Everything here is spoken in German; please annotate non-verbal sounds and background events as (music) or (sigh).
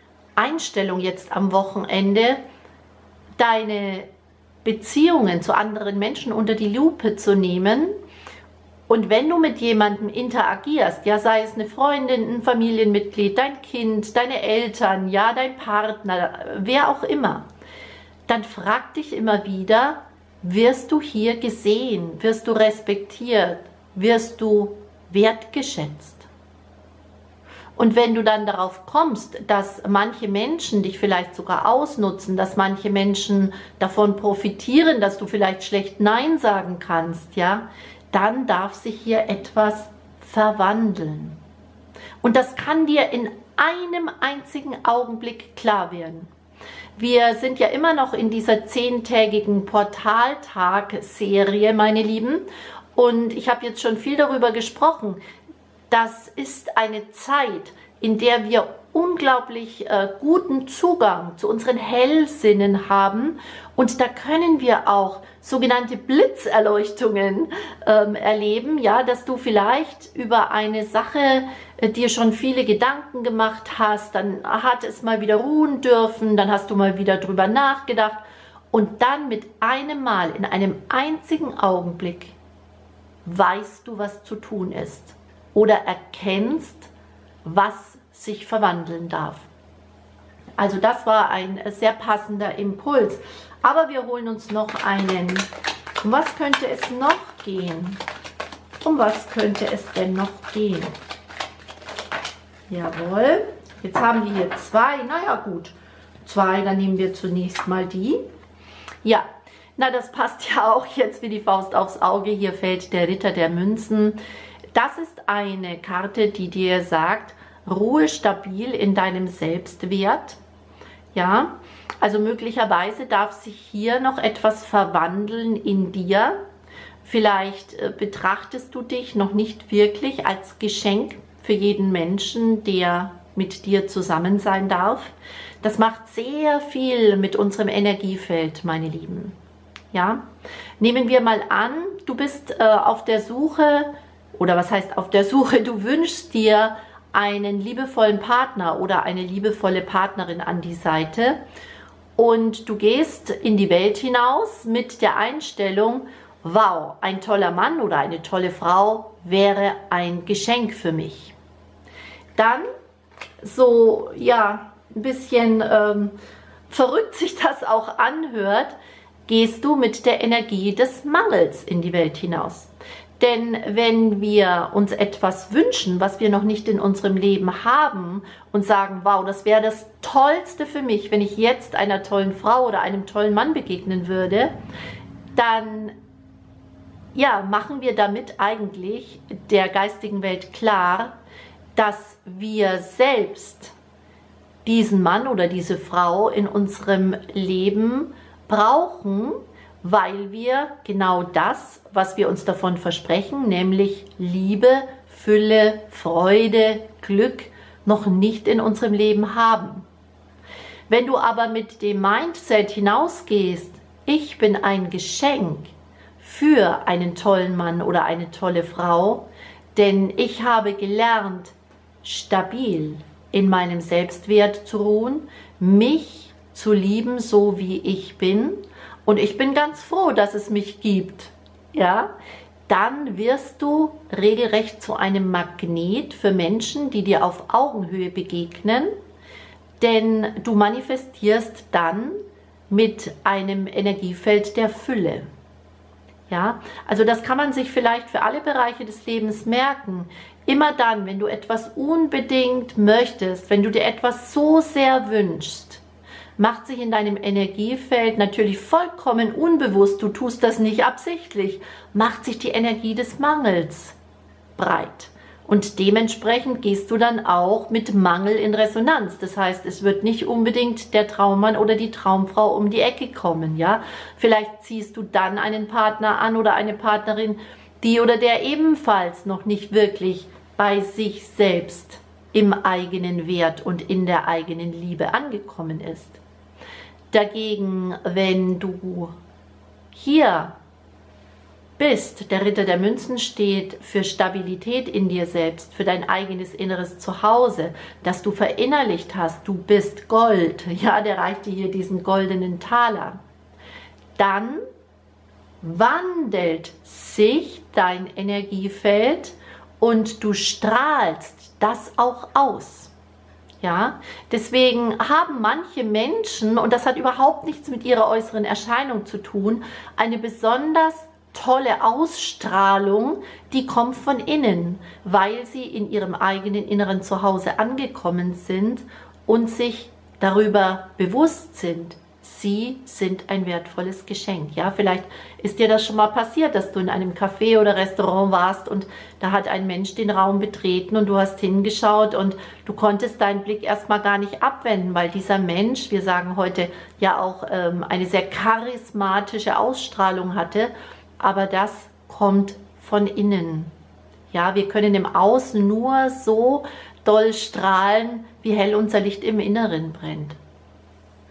Einstellung jetzt am Wochenende, deine Beziehungen zu anderen Menschen unter die Lupe zu nehmen. Und wenn du mit jemandem interagierst, ja, sei es eine Freundin, ein Familienmitglied, dein Kind, deine Eltern, ja, dein Partner, wer auch immer, dann frag dich immer wieder, wirst du hier gesehen, wirst du respektiert, wirst du wertgeschätzt. Und wenn du dann darauf kommst, dass manche Menschen dich vielleicht sogar ausnutzen, dass manche Menschen davon profitieren, dass du vielleicht schlecht Nein sagen kannst, ja, dann darf sich hier etwas verwandeln. Und das kann dir in einem einzigen Augenblick klar werden. Wir sind ja immer noch in dieser zehntägigen Portaltag-Serie, meine Lieben. Und ich habe jetzt schon viel darüber gesprochen. Das ist eine Zeit, in der wir unglaublich äh, guten Zugang zu unseren Hellsinnen haben. Und da können wir auch sogenannte Blitzerleuchtungen ähm, erleben, ja, dass du vielleicht über eine Sache äh, dir schon viele Gedanken gemacht hast, dann hat es mal wieder ruhen dürfen, dann hast du mal wieder drüber nachgedacht. Und dann mit einem Mal in einem einzigen Augenblick weißt du, was zu tun ist. Oder erkennst, was sich verwandeln darf. Also das war ein sehr passender Impuls. Aber wir holen uns noch einen. Um was könnte es noch gehen? Um was könnte es denn noch gehen? Jawohl. Jetzt haben wir hier zwei. Naja gut, zwei. Dann nehmen wir zunächst mal die. Ja, na das passt ja auch jetzt wie die Faust aufs Auge. Hier fällt der Ritter der Münzen. Das ist eine Karte, die dir sagt, Ruhe stabil in deinem Selbstwert. Ja, also möglicherweise darf sich hier noch etwas verwandeln in dir. Vielleicht äh, betrachtest du dich noch nicht wirklich als Geschenk für jeden Menschen, der mit dir zusammen sein darf. Das macht sehr viel mit unserem Energiefeld, meine Lieben. Ja, nehmen wir mal an, du bist äh, auf der Suche, oder was heißt auf der Suche, du wünschst dir einen liebevollen Partner oder eine liebevolle Partnerin an die Seite und du gehst in die Welt hinaus mit der Einstellung, wow, ein toller Mann oder eine tolle Frau wäre ein Geschenk für mich. Dann so, ja, ein bisschen ähm, verrückt sich das auch anhört, gehst du mit der Energie des Mangels in die Welt hinaus. Denn wenn wir uns etwas wünschen, was wir noch nicht in unserem Leben haben und sagen, wow, das wäre das Tollste für mich, wenn ich jetzt einer tollen Frau oder einem tollen Mann begegnen würde, dann ja, machen wir damit eigentlich der geistigen Welt klar, dass wir selbst diesen Mann oder diese Frau in unserem Leben brauchen, weil wir genau das, was wir uns davon versprechen, nämlich Liebe, Fülle, Freude, Glück, noch nicht in unserem Leben haben. Wenn du aber mit dem Mindset hinausgehst, ich bin ein Geschenk für einen tollen Mann oder eine tolle Frau, denn ich habe gelernt, stabil in meinem Selbstwert zu ruhen, mich zu lieben, so wie ich bin und ich bin ganz froh, dass es mich gibt, ja, dann wirst du regelrecht zu einem Magnet für Menschen, die dir auf Augenhöhe begegnen, denn du manifestierst dann mit einem Energiefeld der Fülle. Ja, also das kann man sich vielleicht für alle Bereiche des Lebens merken. Immer dann, wenn du etwas unbedingt möchtest, wenn du dir etwas so sehr wünschst, macht sich in deinem Energiefeld natürlich vollkommen unbewusst, du tust das nicht absichtlich, macht sich die Energie des Mangels breit. Und dementsprechend gehst du dann auch mit Mangel in Resonanz. Das heißt, es wird nicht unbedingt der Traummann oder die Traumfrau um die Ecke kommen, ja? Vielleicht ziehst du dann einen Partner an oder eine Partnerin, die oder der ebenfalls noch nicht wirklich bei sich selbst im eigenen Wert und in der eigenen Liebe angekommen ist. Dagegen, wenn du hier bist, der Ritter der Münzen steht für Stabilität in dir selbst, für dein eigenes inneres Zuhause, dass du verinnerlicht hast, du bist Gold, (laughs) ja, der reicht dir hier diesen goldenen Taler, dann wandelt sich dein Energiefeld und du strahlst das auch aus. Ja, deswegen haben manche Menschen, und das hat überhaupt nichts mit ihrer äußeren Erscheinung zu tun, eine besonders tolle Ausstrahlung, die kommt von innen, weil sie in ihrem eigenen inneren Zuhause angekommen sind und sich darüber bewusst sind, sie sind ein wertvolles Geschenk. Ja, vielleicht ist dir das schon mal passiert, dass du in einem Café oder Restaurant warst und da hat ein Mensch den Raum betreten und du hast hingeschaut und du konntest deinen Blick erstmal gar nicht abwenden, weil dieser Mensch, wir sagen heute ja auch ähm, eine sehr charismatische Ausstrahlung hatte, aber das kommt von innen. Ja, wir können im Außen nur so doll strahlen, wie hell unser Licht im Inneren brennt.